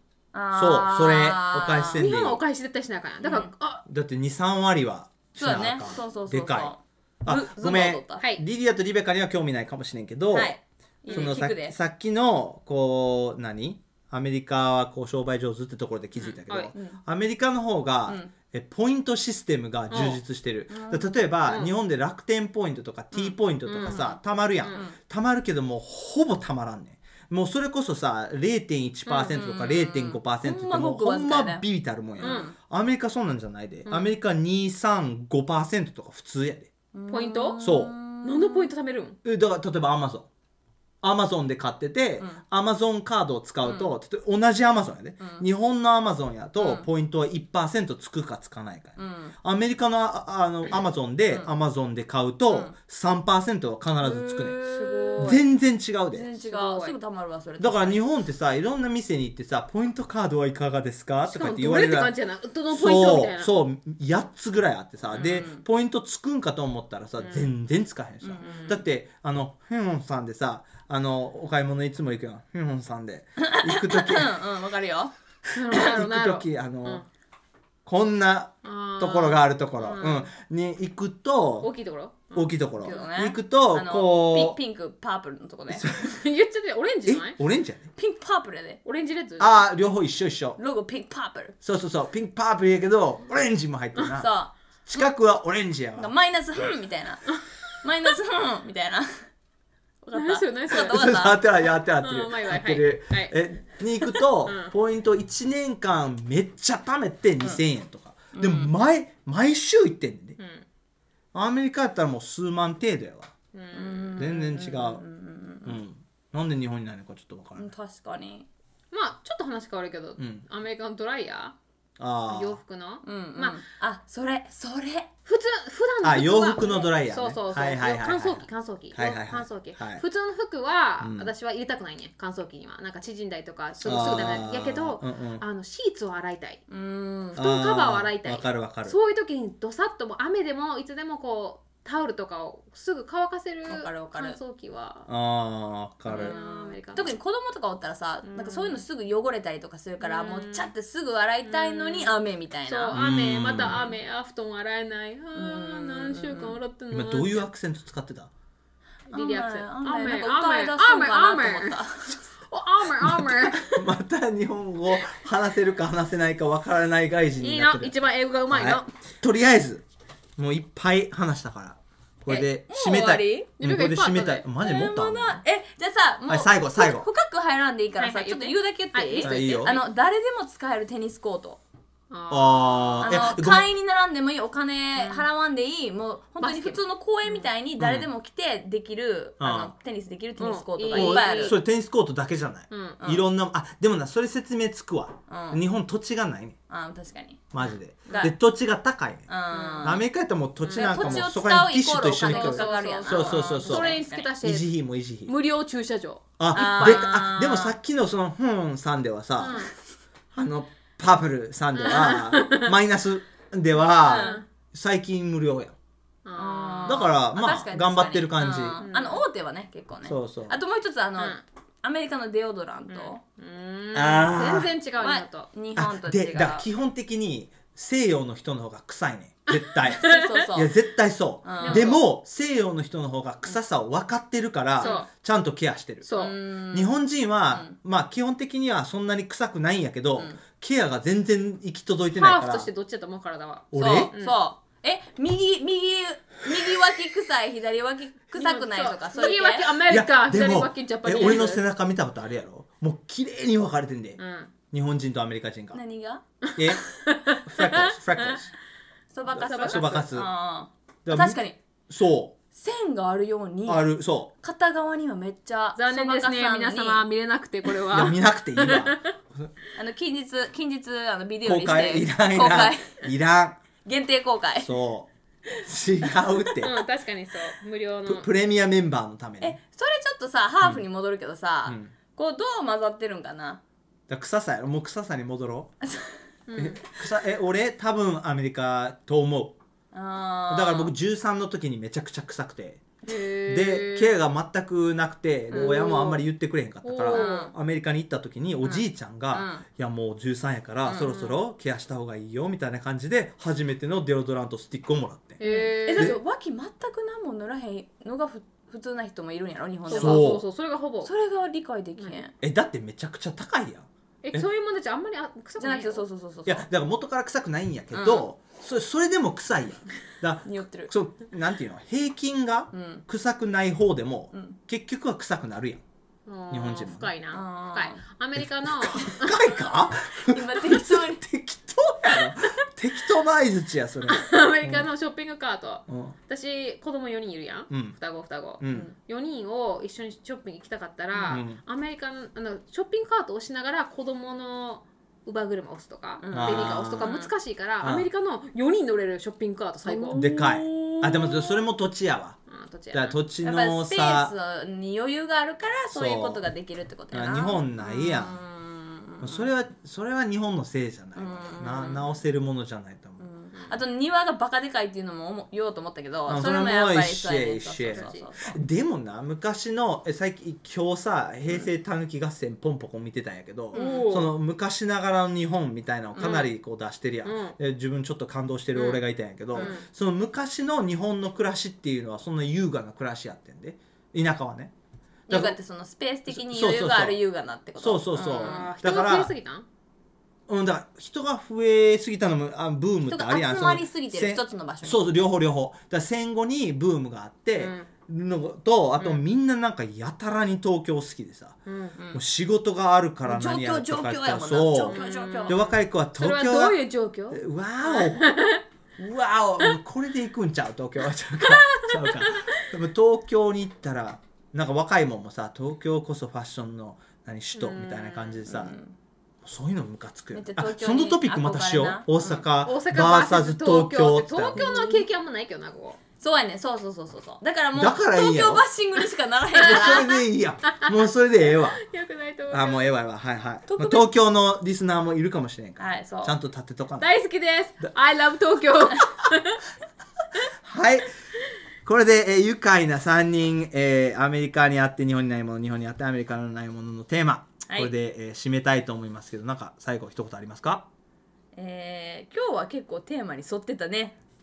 あーそうそれお返しせんでいい日本はお返し絶対しなあかんやんだから、うんあだって23割はしそうだなあかんねそうそうそうそうでかいあずごめずっんと踊ったはいリリアとリベカには興味ないかもしれんけど、はいいいそのねさ聞くでさっきのこう何アメリカはこう商売上手ってところで気づいたけど、うんはいうんアメリカの方が、うんえポイントシステムが充実してる、うんだ例えば、うん日本で楽天ポイントとか T ポイントとかさ、たまるやん、うんたまるけどもうほぼたまらんねんもうそれこそさ0.1%とかうんうん0.5%ってほんまもごうくほわずんかやねまビビたるもんや、うんアメリカそうなんじゃないで、アメリカ235%とか普通やでポポイントそう何のポイント貯めるんえだから例えばアマゾンアマゾンで買ってて、うんアマゾンカードを使うと、例えば同じアマゾンやで、うん日本のアマゾンやと、うんポイントは1%つくかつかないかや、うんアメリカのああのアマゾンで、うんアマゾンで買ううとん3%は必ずつくすね、へごーい全然違うで全然違うすごいすぐたまるわそれだから日本本ってさいろんな店に行ってさ「ポイントカードはいかがですか?」しとかかっもて言どわれれるやってん感じやなどのポイントみたいなうそうそう8つぐらいあってさ、でうんポイントつくんかと思ったらさ、全然つかへんしさ、うんうんだってあのフェンホンさんでさあのお買い物いつも行くやんフェンホンさんで行く時うんうんわかるよ行く時あの、こんなところがあるところ、ううんんに行く大ときいところ 大きいところ、けどね行くとあのこうピンピンクパープルのと こね言っちゃってオレンジえじゃないオレンジやねピンクパープルやでオレンジレッドああ両方一緒一緒ロゴピンクパープルそうそうそうピンクパープルやけどオレンジも入ってる そうな近くはオレンジやなんかわマイナスうんみたいな マイナスうんみたいなわか 何っそれた何それわかった そわうそうか合っってる合ってる合ってうんうまいるわ合ってるはいはいえに行くと うんポイント1年間めっちゃ貯めて2000円とかでも毎毎週行ってんねんねうんアメリカやったらもう数万程度やわうたうんん全然違ううんうんうんなんで日本にないのかちょっとわからうなんい確かにまあちょっと話変わるけど、んアメリカのドライヤあー洋服の、うんうんまああそれそれ普通普段の服はあ洋服のドライヤーねそうそうそう、はいはいはいはい乾燥機乾燥機、はいはいはい乾燥機、はい普通の服は、うん私は入れたくないね乾燥機にはなんか縮んだりとかすぐあーすぐだねやけど、うんうんあのシーツを洗いたいうん布団カバーを洗いたいあーわかるわかるそういう時にどさっともう雨でもいつでもこうタオルとかをすぐ乾かせるわかるわか乾る燥機はあーわかうるんアメリカの特に子供とかおったらさ、うんなんかそういうのすぐ汚れたりとかするから、うんもうちゃってすぐ洗いたいのに雨みたいそうな、雨うんまた雨あ布団洗えないあーうん何週間洗ってんの今どういうアクセント使ってた リリアクセン雨雨雨雨なんか歌い雨出雨そうかなと思っ雨たお雨雨また日本語話せるか話せないかわからない外 人いにいなってのる一番英語がうまいの、はいとりあえずもういっぱい話したからこれで締めたいえもうんう終わりこれで締めたいいろマジでもっとあんのなえじゃあさもう、はい最後最後ふ深く入らんでいいからさ、はいはいちょっと言うだけ言っていい,、はいいいよあの誰でも使えるテニスコートあああーえのごめん会員に並んでもいいお金払わんでいい、もう本当に普通の公園みたいに誰でも来てできる、うんあのテニスできるテニスコートがうんいっぱいある、それテニスコートだけじゃない、うんうんいろんなあでもなそれ説明つくわ、うん日本土地がないねあ確かにマジでだで土地が高いね、うんアメリカやったらもう土地なんかもう土地をそ使こにうティッイコシューとルお金が一緒に来るかかるやんなそうそうそうそうそれに付け足維して持費も維持費無料駐車場ああーであでもさっきのそのフンさんではうさん、あのパープルさん では、マイナスでは、最近無料やんあだからまあ確に頑張ってる感じ確かにうんあの大手はね結構ねそうそうあともう一つあの、うんアメリカのデオドラント、ーうんあー全然違うのとは日あ本と違でうだから基本的に西洋の人の方が臭い ね絶対そうそういそやう絶対そう、うんでも西洋の人の方が臭さを分かってるかそうらちゃんとケアしてるそううーん日本人は、まあ基本的にはそんなに臭くないんやけど、んケアが全然行き届いてなハいーかフとらしてどっちだと思う体は俺そう,、うんそうえ右右右脇臭い左脇臭くないとかそういう右系脇アメいリやカで左も脇ジャパえニーズ俺の背中見たことあるやろもう綺麗に分かれてんで、うん日本人とアメリカ人が何が えフレックスフレックスそばかすそばかすあだーら確かにそ線があるようにうあるそう片側にはめっちゃ残念ですねそばかすなの皆に様見れなくてこれいやは見なくていいわあの近日近日あのビデオに公して開いらんい公ら開んいらん限定公開そう違うってうん確かにそう無料のププレミアメンバーのためにえそれちょっとさハーフに戻るけどさ、うんこうどう混ざってるんかなだ臭さやろもう臭さに戻ろうう、んえ臭え俺多分アメリカと思うあーだから僕13の時にめちゃくちゃ臭くてへでー K が全くなくてでうん親もあんまり言ってくれへんかったかおらーアメリカに行った時におじいちゃんが、うんいやもう13やかうらんそろそろケアした方がいいよみたいな感じで初めてのデオドラントスティックをもらってへーえだって脇全く何も塗らへんのがふ普通な人もいるんやろ日本そでうそうもそうそうそれがほぼそれが理解できへん、うんえだってめちゃくちゃ高いやんいええそういうもんだちあんまりあ臭くじゃなないくよてそうそうそうそうそうやだから元から臭くないんやけど、それそれでも臭いやんだ匂ってるそうなんていうの平均がうん臭くない方でもうん結局は臭くなるやんうん日本人も深いなあー深いアメリ カの高いか 今適当に適当やろ適当な相づちやそれアメリカのショッピングカートうん私子供4人いるやんうん双子双子、うん4人を一緒にショッピング行きたかったら、うんアメリカのあのショッピングカートを押しながら子供の乳母車を押すとか、うんベビーカーを押すとかあー難しいから、うんアメリカの4人乗れるショッピングカート最高、でかいあでもそれもも土地やわうん、土地だかやなら土地やっぱのスペーさスに余裕があるからそういうことができるってことやだかなら日本ないやんんまあそれはそれは日本のせいじゃないからうなん直せるものじゃないと思うう、んあと庭がバカでかいっていうのも思言おうと思ったけどあそれもやっぱりそそうれやもね一緒やそう一緒そうでもな昔のえ最近今日さ平成たぬき合戦ポンポコ見てたんやけど、うんその昔ながらの日本みたいなのをかなりこう出してるやん、うんで自分ちょっと感動してる俺がいたんやけど、うんうんその昔の日本の暮らしっていうのはそんな優雅な暮らしやってんで田舎はね優だか雅らってそのスペース的にそう余裕そうそうがある優雅なってことそうそうそうんあーだ人かがら増えすぎたんうんだから人が増えすぎたのもあブームっ人てあるがやん集そのまりすぎてるせん一つの場所にそうそう両方両方だから戦後にブームがあって、のとあとみんななんかやたらに東京好きでさ、うんうんもう仕事があるから状何や況る状とか況言ったやもらんな状そう況状うん況で若い子はそれは東京どだういう状況えわおう わおもうこれで行くんちゃう東京はちゃうかちゃうかでも東京に行ったらなんか若いもんもさ東京こそファッションの何首都みたいな感じでさ、うんそういうのムカつくよねめっちゃあ東京そにのトピックまたし憧よれなう大阪、大阪バーバーササスス東東京京っってて言ったら東京の経験あんまないけどなここそうやねそうそうそうそうそうだからもうだからいい東やろ京バッシングにしかならへん からそれでいいやもうそれでええわよくないとあも思ううええわええわはいはい、特まあ別東京のリスナーもいるかもしれんから、はいそうちゃんと立てとかない大好きです I love 東京はいこれで、えー愉快な3人、えーアメリカにあって日本にないもの日本にあってアメリカのないもののテーマ、はいこれで、えー締めたいと思いますけどなんか最後一言ありますかえー今日は結構テーマに沿ってたね